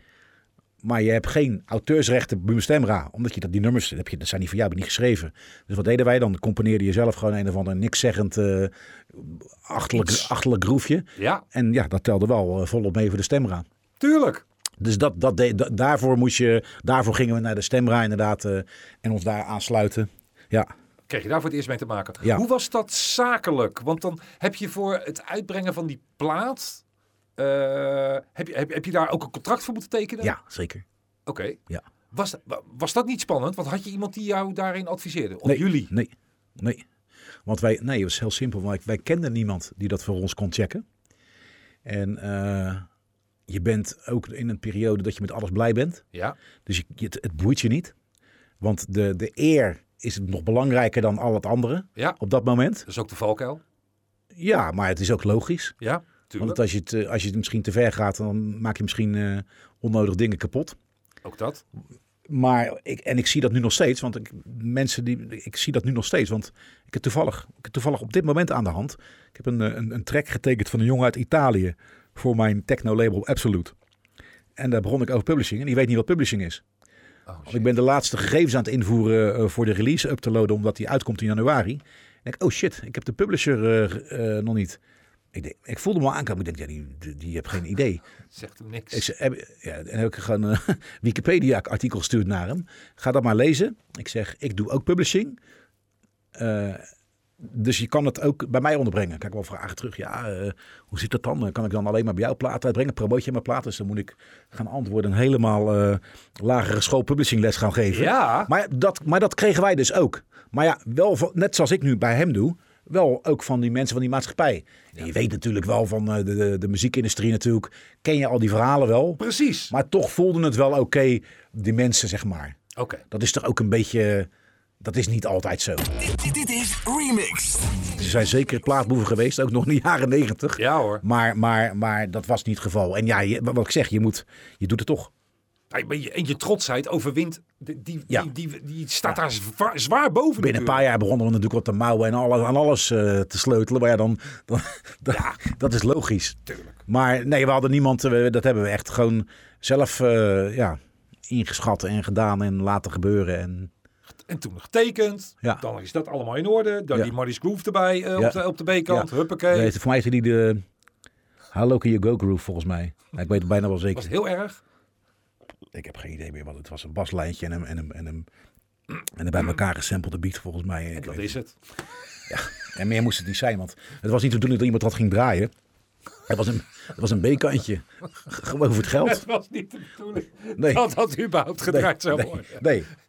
Maar je hebt geen auteursrechten bij Stemra. Omdat je dat, die nummers, dat, heb je, dat zijn niet van jou, hebben niet geschreven. Dus wat deden wij dan? Componeerde je zelf gewoon een of ander nikszeggend eh achterlijk, Iets. achterlijk groefje. Ja, En ja, dat telde wel eh, volop mee voor de Stemra. tuurlijk. Dus dat, dat deed- da- daarvoor, moest je, daarvoor gingen we naar de Stemra inderdaad eh, en ons daar aansluiten. Ja, Kreeg je daar voor het eerst mee te maken. Ja. Hoe was dat zakelijk? Want dan heb je voor het uitbrengen van die plaat... eh, heb, je, heb, heb je daar ook een contract voor moeten tekenen? ja zeker. Oké. Ja. Was, da- wa- was dat niet spannend? Want had je iemand die jou daarin adviseerde? Of nee, jullie? Nee, nee. Want wij, nee, het was heel simpel. Wij, wij kenden niemand die dat voor ons kon checken. En eh, je bent ook in een periode dat je met alles blij bent. Ja. Dus je, je- het, het boeit je niet. Want de, de eer is nog belangrijker dan al het andere Ja. op dat moment. Dat is ook de valkuil. Ja, maar het is ook logisch. Ja, tuurlijk. Want als je, het, eh, als je het misschien te ver gaat, dan maak je misschien eh, onnodig dingen kapot. Ook dat. Maar ik, en ik zie dat nu nog steeds, want ik, mensen die, ik zie dat nu nog steeds, want ik heb toevallig, ik heb toevallig op dit moment aan de hand. Ik heb een, eh, een, een track getekend van een jongen uit Italië voor mijn techno-label Absolute. En daar begon ik over publishing en die weet niet wat publishing is. Oh, Want ik ben de laatste gegevens aan het invoeren eh, voor de release up te loaden, omdat die uitkomt in januari. En ik denk, oh shit, ik heb de publisher eh, eh, nog niet. Ik, denk, ik voelde me al aankomen. Ik denk, ja, die, die, die heeft geen idee. Zegt hem niks. Ik zeg, heb- ja, en heb ik gewoon een Wikipedia-artikel gestuurd naar hem. Ga dat maar lezen. Ik zeg, ik doe ook publishing. Eh, dus je kan het ook bij mij onderbrengen. Kijk, wel vragen terug. Ja, eh, hoe zit dat dan? Kan ik dan alleen maar bij jou plaat uitbrengen? Promoot je mijn plaat? Dus dan moet ik gaan antwoorden. en helemaal eh, lagere school publishing les gaan geven. ja, Maar dat, maar dat kregen wij dus ook. Maar ja, wel van- net zoals ik nu bij hem doe, wel ook van die mensen van die maatschappij. En je weet natuurlijk wel van eh, de, de, de muziekindustrie natuurlijk, ken je al die verhalen wel. precies. Maar toch voelden het wel oké, die mensen zeg maar. Oké. Dat is toch ook een beetje, dat is niet altijd zo. Dit, dit- dit is Remixed. Ze zijn zeker plaatboeven geweest, ook nog in de jaren negentig. Ja hoor. Maar, maar, maar dat was niet het geval. En ja, je- wat ik zeg, je, moet, je doet het toch. Hey, maar je- En je trotsheid overwint. Die, die, Ja. die, die, die staat daar zwaar, zwaar boven. Binnen een paar jaar begonnen we natuurlijk wat te mouwen en alles, aan alles eh, te sleutelen. Maar ja, dan, dan, dan- dat is logisch. Tuurlijk. Maar nee, we hadden niemand, eh, we- dat hebben we echt gewoon zelf eh, ja, ingeschat en gedaan en laten gebeuren. En, En toen nog getekend. Ja. Dan is dat allemaal in orde. Dan Ja. die Maurice Groove erbij eh, Ja. op, de, op de B-kant. Ja. Huppakee. Weet je, voor mij is die de How Low Can You Go Groove volgens mij. Nou, ik weet het bijna wel Dat was zeker. heel erg. Ik heb geen idee meer, want het was een baslijntje en een, en een, en een, en een bij elkaar gesampelde beat volgens mij. Ik En dat weet- is het. En meer moest het niet zijn, want het was niet de bedoeling dat iemand dat ging draaien. Het was een, het was een B-kantje. G- Gewoon voor het Het geld. was niet de bedoeling Nee. dat dat überhaupt gedraaid zou nee, worden. nee.